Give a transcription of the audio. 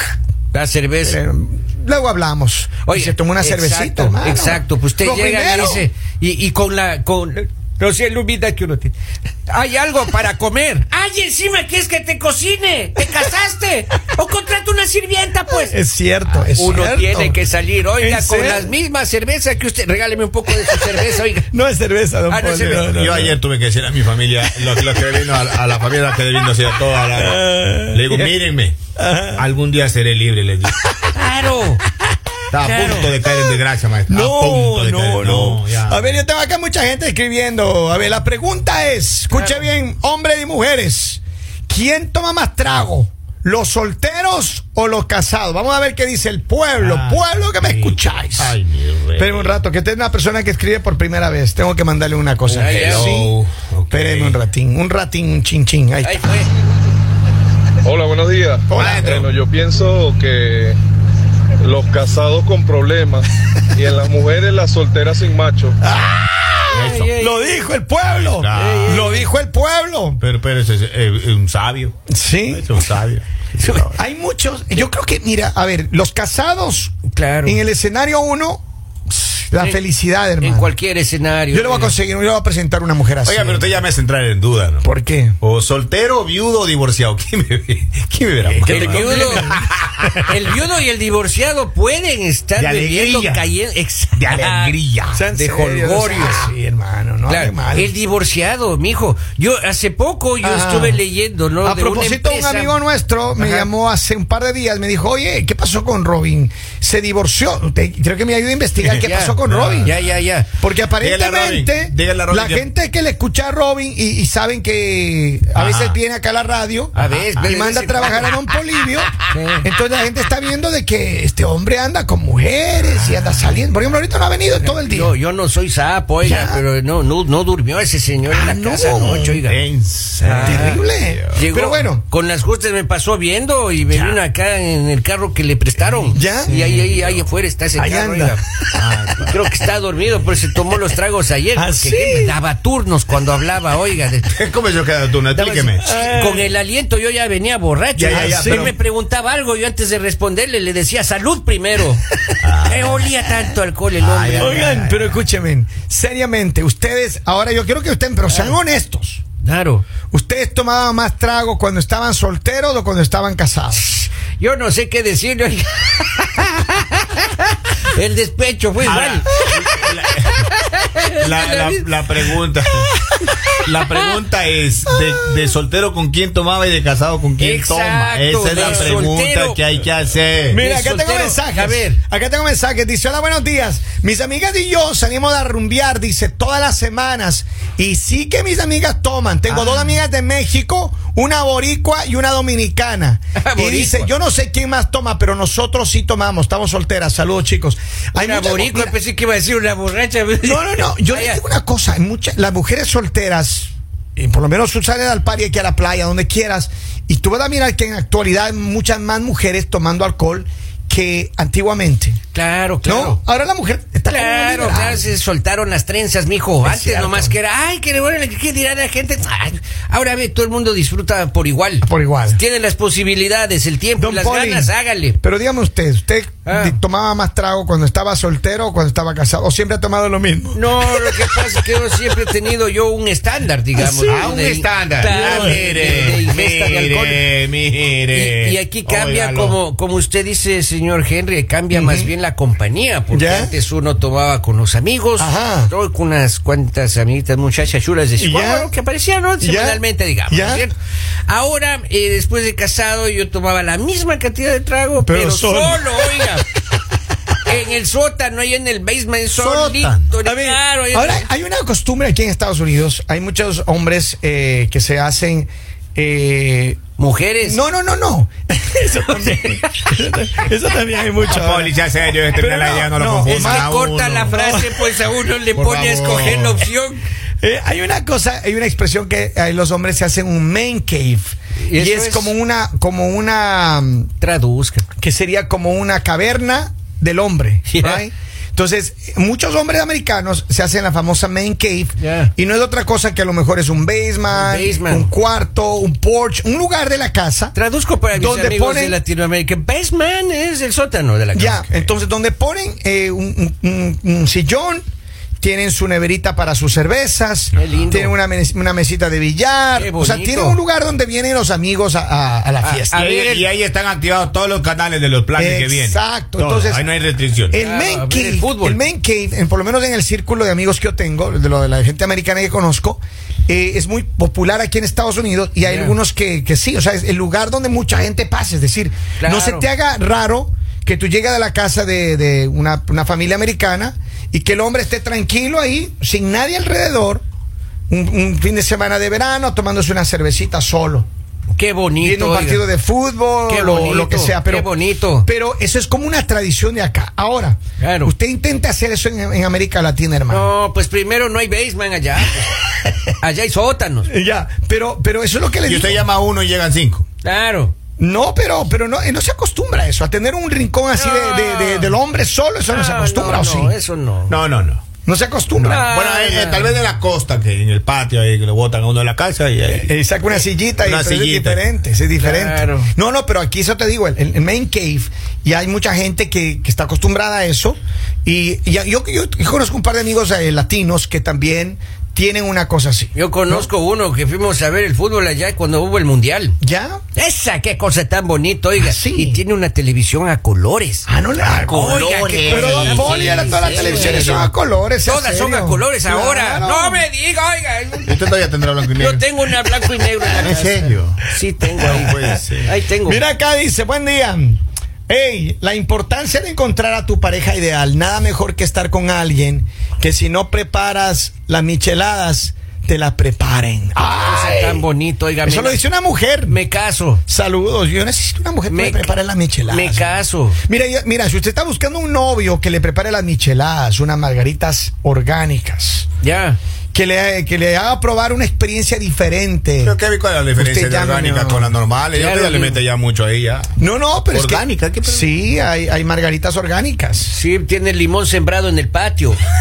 La cerveza. Eh, luego hablamos. y se toma una exacto, cervecita, hermano. Exacto, pues usted Lo llega primero. y dice, y, y con la, con, no sé, lumita que uno tiene. Hay algo para comer. Ay, encima quieres que te cocine. Te casaste. O contrata una sirvienta pues. Es cierto, es Uno cierto. tiene que salir, oiga, Es con cierto. las mismas cervezas que usted. Regáleme un poco de su cerveza, oiga. No es cerveza, don Ah, no es Poli, cerveza. no, no, Eh, Yo no. ayer tuve que decir a mi familia, lo, lo que vino a, a la familia que vino así a toda Eh. la. Le digo, mírenme, algún día seré libre, les digo. Claro. Estaba Claro. a punto de caer en desgracia, maestro. a punto No, de caer. no, no. ya. A ver, yo tengo acá mucha gente escribiendo. A ver, la pregunta es, escuche bien, hombres y mujeres, ¿quién toma más trago? ¿Los solteros o los casados? Vamos a ver qué dice el pueblo, Ay, pueblo que me Ah, sí. escucháis. Ay, mi rey. Espérenme un rato, que esta es una persona que escribe por primera vez. Tengo que mandarle una cosa. Ay, ay, ay. Ok. Espérenme un ratín, un ratín, un chin chin. Ahí Ahí está. fue. Hola, buenos días. Hola. Bueno, yo pienso que los casados con problemas y en las mujeres las solteras sin macho. Eso. Ay, ay. Lo dijo el pueblo. Ay, Lo dijo el pueblo. Pero, pero ese es, eh, es un sabio. Sí. Es un sabio. Hay muchos. Yo creo que, mira, a ver, los casados Claro. en el escenario uno, la En- felicidad, hermano. En cualquier escenario. Yo le voy a conseguir, yo le voy a presentar una mujer así. Oiga, pero te ya me hace entrar en duda, ¿no? ¿Por qué? O soltero, viudo, divorciado. ¿Quién me, quién me verá? Que el viudo, el viudo y el divorciado pueden estar De viviendo alegría. cayendo De alegría. Sean de serios, jolgorio. o sea, Sí, hermano, no Claro, hable mal. el divorciado, mijo. Yo hace poco yo Ah. estuve leyendo, ¿no? A de una propósito, un empresa- amigo nuestro me Ajá. llamó hace un par de días, me dijo, oye, ¿qué pasó con Robin? Se divorció. Te- creo que me ayuda a investigar qué Ya, pasó con ya, Robin. Ya, ya, ya. Porque Dígale a Robin, aparentemente dígale a Robin la que- gente que le escucha a Robin y, y saben que a Ajá. veces viene acá a la radio A ver, y espérate, manda a sí. trabajar a Don Polivio, Sí. entonces la gente está viendo de que este hombre anda con mujeres y anda saliendo. Por ejemplo, ahorita no ha venido todo el día. Yo, yo no soy sapo, oiga, Ya. pero no, no, no durmió ese señor en la Ah, no. casa anoche, oiga. En serio. Terrible. Llegó Pero bueno. Con las justas me pasó viendo y me Ya. vino acá en el carro que le prestaron. Ya. Y ahí, ahí, ahí afuera está ese Ahí carro. anda. oiga. Ah, Creo que está dormido, pero se tomó los tragos ayer. ¿Ah, porque sí? que me daba turnos cuando hablaba, oiga. de- ¿Cómo yo quedo tú? No, Explíqueme. Con el aliento yo ya venía borracho. Ah, Ya, ya, ya, Sí, pero- me preguntaba algo, yo antes de responderle le decía salud primero. Me olía tanto alcohol el hombre. Ah. Ay, ay, Oigan, pero escúchenme, seriamente, ustedes, ahora yo quiero que ustedes, pero sean honestos. Claro. ¿Ustedes tomaban más trago cuando estaban solteros o cuando estaban casados? Yo no sé qué decirle. oiga. El despecho fue Ah, igual. Ahora, Ah, La, la- la pregunta. La pregunta es: de, de soltero con quién tomaba y de casado con quién Exacto, toma? Esa es la de pregunta soltero. que hay que hacer. Mira, Es acá tengo soltero. mensajes. A ver. Acá tengo mensajes. Dice, hola, buenos días. Mis amigas y yo salimos a rumbear, dice, todas las semanas. Y sí que mis amigas toman. Tengo dos amigas de México, una boricua y una dominicana. y Boricua. dice, yo no sé quién más toma, pero nosotros sí tomamos. Estamos solteras. Saludos, chicos. Hay Una muchas- boricua, mira, pensé que iba a decir una borracha. No, no, no. Yo les digo una cosa. hay muchas, las mujeres solteras, y por lo menos tú sales al party aquí a la playa, donde quieras, y tú vas a mirar que en actualidad hay muchas más mujeres tomando alcohol que antiguamente. Claro, claro. No, ahora la mujer está como Claro, liberal. claro, se soltaron las trenzas, mijo. Es Antes cierto. nomás que era, ay, que bueno, ¿qué dirá la gente? Ay, Ahora ve, todo el mundo disfruta por igual. Por igual. Tiene las posibilidades, el tiempo, Don las Poli, ganas, hágale. Pero dígame usted, ¿usted Ah. di- tomaba más trago cuando estaba soltero o cuando estaba casado? ¿O siempre ha tomado lo mismo? No, lo que pasa es que yo siempre he tenido yo un estándar, digamos. ¿Sí? Ah, ¿no? Ah, un De- estándar. Claro, de- de Mire, ingesta de alcohol. mire, mire. Y, y aquí cambia, Óigalo. como, como usted dice, señor Henry, cambia más bien la compañía, porque ¿Ya? antes uno tomaba con los amigos, Ajá. todo con unas cuantas amiguitas muchachas chulas de Chihuahua, ¿Ya? que aparecían ¿no? ¿Ya? semanalmente, digamos. ¿Ya? ¿no es cierto? Ahora, eh, después de casado, yo tomaba la misma cantidad de trago, Pero pero, solo. solo, oiga. En el sótano y en el basement, solito. Sótano. A ver, claro, ahí- ahora hay una costumbre aquí en Estados Unidos. Hay muchos hombres eh, que se hacen. eh, Mujeres. no, no, no, no. Eso también. Eso también hay mucho. Ah, Poli, ya sé, yo este Pero la no, ya no lo no, es Es que confunda a corta uno. la frase, pues a uno le Por pone a favor. escoger la opción. Eh, hay una cosa, hay una expresión que eh, los hombres se hacen un man cave. Y, ¿Y eso es, es? como una, como una mm, Traduzca. que sería como una caverna del hombre. Yeah. right? Entonces, muchos hombres americanos se hacen la famosa main cave Yeah. y no es otra cosa que a lo mejor es un basement, Un basement. un cuarto, un porch, un lugar de la casa. Traduzco para mis Donde amigos ponen- de Latinoamérica. Basement es el sótano de la casa. eh, Ya, entonces donde ponen eh, un, un- un- un sillón tienen su neverita para sus cervezas, Qué lindo. tienen una, mes- una mesita de billar, Qué o sea, bonito. tienen un lugar donde vienen los amigos a, a- a la Ah, fiesta. A Y, ver, el- y ahí están activados todos los canales de los planes que vienen. Exacto, Todos. entonces- Ahí no hay restricción. El Claro, a main ver cave, el el, fútbol. main cave, en- por lo menos en el círculo de amigos que yo tengo, de lo de la gente americana que conozco, eh, es muy popular aquí en Estados Unidos y hay Ya. algunos que, que sí, o sea, es el lugar donde mucha gente pasa, es decir, Claro. no se te haga raro que tú llegas de la casa de, de una, una familia americana y que el hombre esté tranquilo ahí, sin nadie alrededor, un, un fin de semana de verano tomándose una cervecita solo. Qué bonito. Viendo un oiga. partido de fútbol, Qué lo- bonito, lo, que sea. Pero, qué bonito. Pero eso es como una tradición de acá. Ahora, Claro. usted intenta hacer eso en, en América Latina, hermano. No, pues primero no hay basement allá. pues. allá hay sótanos. Eh, Ya, pero, pero eso es lo que le Y digo. usted llama a uno y llegan cinco. Claro. No, pero, pero no, eh, no se acostumbra a eso. A tener un rincón así No. de, de- de- del hombre solo, eso no se Ah, acostumbra, no, ¿o sí? no, eso no. No, no, no. No se acostumbra. Ah, bueno, eh, eh, no. tal vez de la costa, que en el patio, ahí que lo botan a uno de la casa y ahí. Eh, saca una sillita y Una pero es sillita. diferente, sí, es diferente. Claro. No, no, pero aquí eso te digo, el, el main cave, y hay mucha gente que, que está acostumbrada a eso. Y, y yo, yo, yo conozco un par de amigos eh, latinos que también tienen una cosa así. Yo conozco uno que fuimos a ver el fútbol allá cuando hubo el mundial. ¿Ya? Esa, qué cosa tan bonita, oiga. Ah, sí. Y tiene una televisión a colores. Ah, no, la Oiga, qué Pero cosa Don tan Poli, ahora todas las bonita. televisiones son a colores. sea Todas son a serio. colores ahora. Claro. No me diga, oiga. es un- Usted todavía tendrá blanco y negro. Yo tengo una blanco y negro en la ¿En casa. serio? Sí, tengo ahí. No puede ser. Ahí tengo. Mira acá dice, buen día. Hey, la importancia de encontrar a tu pareja ideal. Nada mejor que estar con alguien que si no preparas las micheladas, te las preparen. Cosa Ay, tan bonito, oiga. Eso mira. lo dice una mujer. Ah, Me caso. Saludos. Yo necesito una mujer que me prepare las micheladas. Me caso. Mira, yo- mira, si usted está buscando un novio que le prepare las micheladas, unas margaritas orgánicas, Ya. que le, que le haga probar una experiencia diferente. Yo que vi cuál es la diferencia Usted de llama, orgánica no. con la normal. Ella Claro ya le que- mete ya mucho ahí ya. No, no, pero Orgánica, es que ¿qué pedo? sí, hay, hay margaritas orgánicas. Sí, tiene limón sembrado en el patio.